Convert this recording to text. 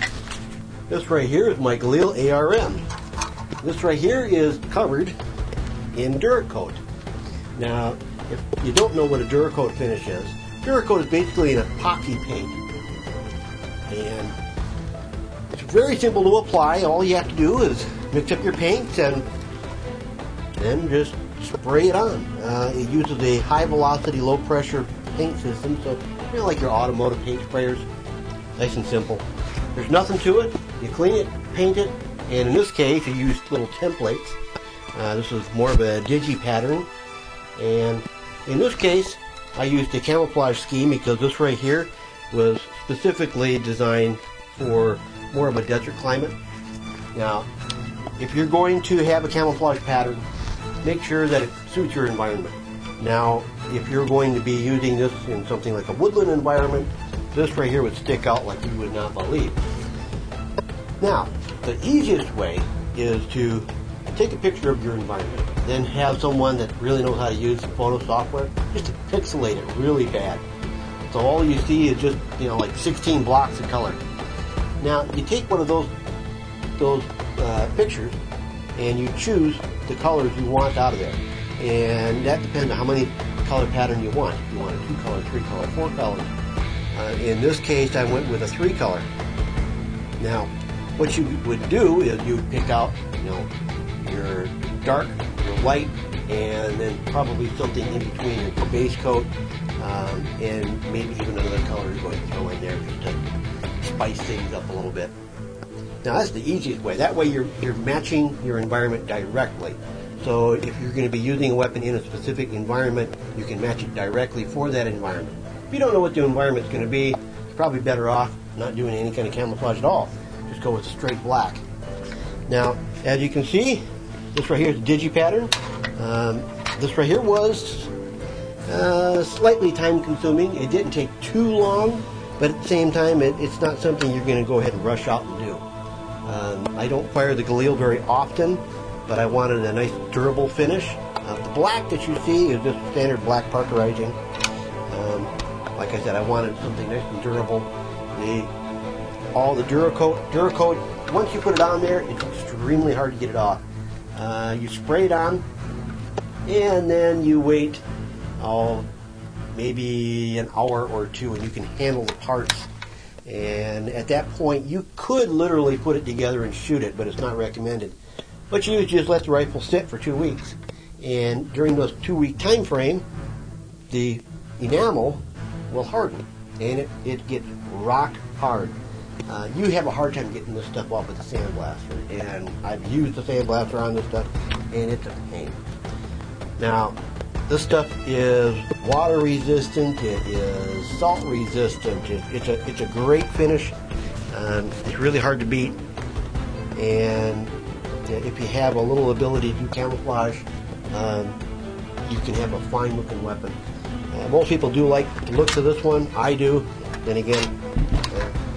this right here is my Galil ARM. This right here is covered in Duracoat. Now, if you don't know what a Duracoat finish is, Duracoat is basically an epoxy paint. And it's very simple to apply. All you have to do is mix up your paints and then just spray it on. Uh, it uses a high velocity, low pressure paint system, so you know, like your automotive paint sprayers. Nice and simple. There's nothing to it. You clean it, paint it, and in this case, you use little templates. Uh, this is more of a digi pattern, and in this case, I used a camouflage scheme because this right here was specifically designed for more of a desert climate. Now, if you're going to have a camouflage pattern, make sure that it suits your environment. Now, if you're going to be using this in something like a woodland environment, this right here would stick out like you would not believe. Now, the easiest way is to take a picture of your environment, then have someone that really knows how to use photo software just to pixelate it really bad. So all you see is just, you know, like 16 blocks of color. Now, you take one of those those uh, pictures and you choose the colors you want out of there. And that depends on how many color pattern you want. If you want a two color, three color, four color. Uh, in this case, I went with a three color. Now, what you would do is you would pick out, you know, your dark, your light, and then probably something in between your base coat, um, and maybe even another color you're going to throw in there just to spice things up a little bit. Now that's the easiest way. That way you're, you're matching your environment directly. So if you're going to be using a weapon in a specific environment, you can match it directly for that environment. If you don't know what the environment's going to be, you're probably better off not doing any kind of camouflage at all. Just go with straight black. Now, as you can see, this right here is the digi pattern. Um, this right here was uh, slightly time consuming. It didn't take too long, but at the same time, it, it's not something you're going to go ahead and rush out and do. Um, I don't fire the Galil very often, but I wanted a nice durable finish. Uh, the black that you see is just standard black parkerizing. Like I said, I wanted something nice and durable. The, all the Duracoat, Duracoat, once you put it on there, it's extremely hard to get it off. Uh, you spray it on, and then you wait, oh, maybe an hour or two, and you can handle the parts. And at that point, you could literally put it together and shoot it, but it's not recommended. What you do is just let the rifle sit for two weeks. And during those two week time frame, the enamel will harden and it, it gets rock hard. Uh, you have a hard time getting this stuff off with a sandblaster, and I've used the sandblaster on this stuff, and it's a pain. Now, this stuff is water resistant. It is salt resistant. It, it's a it's a great finish. Um, it's really hard to beat, and if you have a little ability to camouflage, um, you can have a fine looking weapon. Uh, most people do like the looks of this one. I do. Then again, uh,